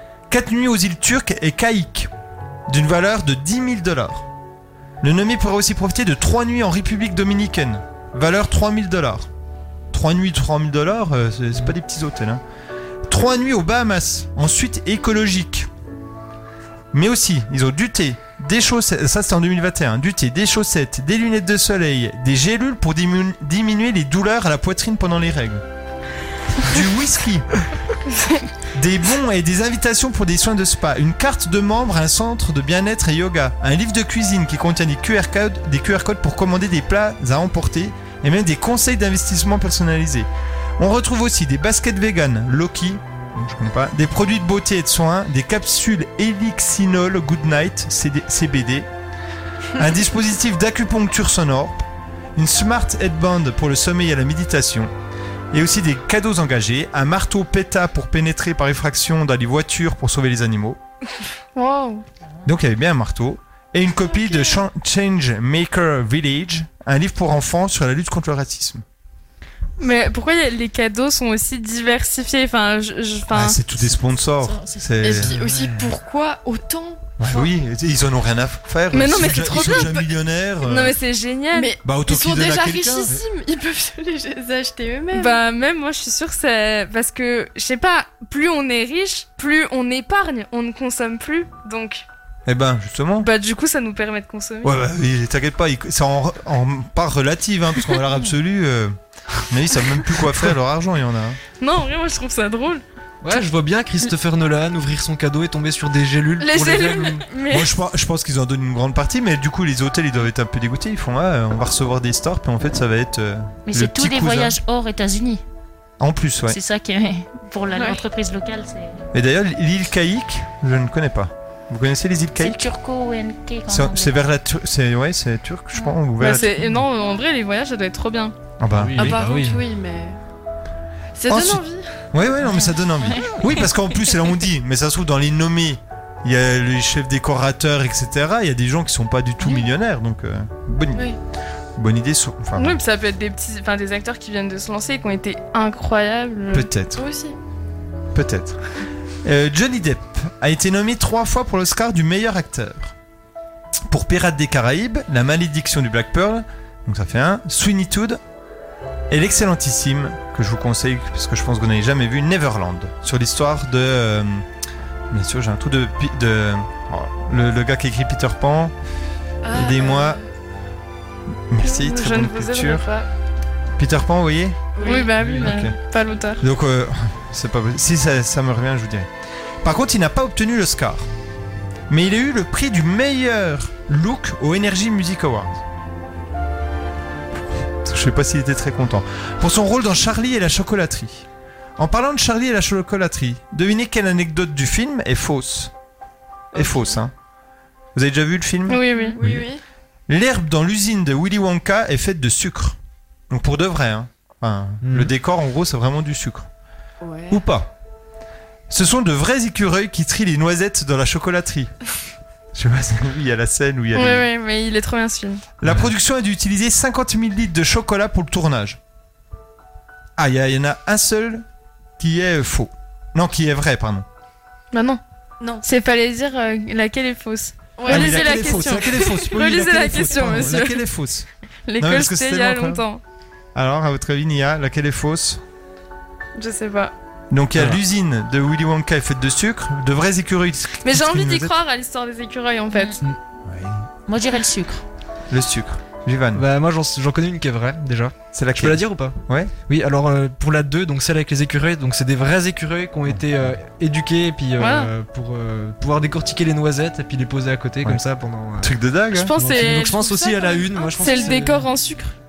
Quatre nuits aux îles Turques et Caïques, d'une valeur de 10 000 dollars. Le nommé pourrait aussi profiter de trois nuits en République dominicaine, valeur 3000 dollars. Trois nuits, 3000 dollars, euh, c'est c'est pas des petits hôtels, hein. Trois nuits aux Bahamas, ensuite écologique. Mais aussi, ils ont du thé, des chaussettes, ça c'est en 2021, du thé, des chaussettes, des lunettes de soleil, des gélules pour diminu- diminuer les douleurs à la poitrine pendant les règles. Du whisky, des bons et des invitations pour des soins de spa, une carte de membre à un centre de bien-être et yoga, un livre de cuisine qui contient des QR codes, des QR codes pour commander des plats à emporter et même des conseils d'investissement personnalisés. On retrouve aussi des baskets vegan, Loki, donc je connais pas, des produits de beauté et de soins, des capsules Elixinol Goodnight CD CBD, un dispositif d'acupuncture sonore, une smart headband pour le sommeil et la méditation, et aussi des cadeaux engagés, un marteau PETA pour pénétrer par effraction dans les voitures pour sauver les animaux. Wow. Donc il y avait bien un marteau. Et une copie de Chan- Change Maker Village, un livre pour enfants sur la lutte contre le racisme. Mais pourquoi y a- les cadeaux sont aussi diversifiés Enfin, je, je- enfin, Ah, c'est tous des sponsors. C'est- C'est... Et puis aussi, pourquoi autant Ouais, oui, ils en ont rien à faire. Mais Ils non, mais sont c'est déjà- trop ils sont bien. déjà millionnaires. euh, euh, non mais c'est génial. Mais Bah, autant ils qu'ils sont donnent à déjà quelqu'un. richissimes. Ils peuvent se les acheter eux-mêmes. Bah même moi je suis sûre que c'est parce que je sais pas, plus on est riche, plus on épargne, on ne consomme plus. Donc Eh ben, justement. bah du coup ça nous permet de consommer. Ouais, bah, oui, t'inquiète pas, ils- c'est en, en part relative, hein, parce qu'en valeur absolue, euh, mais ils savent même plus quoi faire, leur argent, il y en a. hein. Non, vraiment je trouve ça drôle. Ouais, je vois bien Christopher Nolan ouvrir son cadeau et tomber sur des gélules. Les pour gélules. règles. Mais Moi, je, pense- je pense qu'ils en donnent une grande partie, mais du coup, les hôtels, ils doivent être un peu dégoûtés. Ils font, ah, euh, on va recevoir des stars, puis en fait, ça va être. euh, Mais le c'est tous petit des cousin. voyages hors États-Unis. En plus, ouais. C'est ça qui est. Pour la- Ouais. l'entreprise locale, c'est. Et d'ailleurs, l'île Caïque, je ne connais pas. Vous connaissez les îles C'est le Caïques Turco NK quand C'est même. c'est vers la Tur- c'est Ouais, c'est turc, je pense. ou vers hein. Bah, la c'est Tur- non, en vrai les voyages ça doit être trop bien. Ah bah. Oui, Ah, oui, par bah oui. contre, oui, mais. Ça Ensuite- donne envie. Ouais, ouais, non, mais ça donne envie. Oui, parce qu'en plus, là, on dit, mais ça se trouve, dans les nommés, il y a les chefs décorateurs, etc. Il y a des gens qui sont pas du tout millionnaires, donc euh, bonne idée. Oui. Bonne idée, so- enfin, Oui, puis ça peut être des petits enfin des acteurs qui viennent de se lancer et qui ont été incroyables. peut-être, Toi aussi. peut-être. Euh, Johnny Depp a été nommé trois fois pour l'Oscar du meilleur acteur. Pour Pirates des Caraïbes, La Malédiction du Black Pearl, donc ça fait un, Sweeney Todd, et l'excellentissime, que je vous conseille, parce que je pense que vous n'avez jamais vu, Neverland, sur l'histoire de... euh, bien sûr, j'ai un trou de... pi- de oh, le, le gars qui écrit Peter Pan, Ah, aidez-moi. Merci, euh, Je très ne bonne vous aiderai culture. pas. Peter Pan, vous voyez euh, Oui, bah oui, oui, mais pas l'auteur. Donc, euh, c'est pas possible. Si ça, ça me revient, je vous dirai. Par contre, il n'a pas obtenu l'Oscar. Mais il a eu le prix du meilleur look au Energy Music Awards. Je sais pas s'il était très content. Pour son rôle dans Charlie et la chocolaterie. En parlant de Charlie et la chocolaterie, devinez quelle anecdote du film est fausse. Est fausse, hein. Vous avez déjà vu le film Oui oui. Oui, oui. L'herbe dans l'usine de Willy Wonka est faite de sucre. Donc pour de vrai, hein. Enfin, Mhm. Le décor, en gros, c'est vraiment du sucre. Ouais. Ou pas. Ce sont de vrais écureuils qui trient les noisettes dans la chocolaterie. Je sais pas, si- oui, il y a la scène où il y a. Ouais, les- ouais, mais il est trop bien ce film. La production a dû utiliser 50 000 litres de chocolat pour le tournage. Ah, il y, a- il y en a un seul qui est faux. Non, qui est vrai, pardon. Bah non. Non. C'est fallait dire euh, laquelle est fausse. Ah oui, Relisez la, laquelle est question. fausse, laquelle est fausse. Oui, Relisez laquelle la est fausse, question, pardon, monsieur. laquelle est fausse. Non, L'école, parce que c'était c'était il y a long, quand même. longtemps. Alors, à votre avis, Nia, laquelle est fausse Je sais pas. Donc, il y a Ah. Voilà. l'usine de Willy Wonka est faite de sucre, de vraies écuries. Mais j'ai envie d'y criminalisatrices- croire à l'histoire des écureuils en fait. Moi, je dirais le sucre. Le sucre. Givan. Bah moi j'en j'en connais une qui est vraie déjà. C'est la Je peux la dire ou pas Ouais. Oui, alors euh, pour la 2, donc celle avec les écureuils, donc c'est des vrais écureuils qui ont été euh, éduqués et puis euh, Voilà. pour euh, pouvoir décortiquer les noisettes et puis les poser à côté Ouais. comme ça pendant. euh, Truc de dingue. Je hein. pense Donc, c'est- donc, je pense aussi à la une, moi, je pense C'est que le c'est- décor en sucre.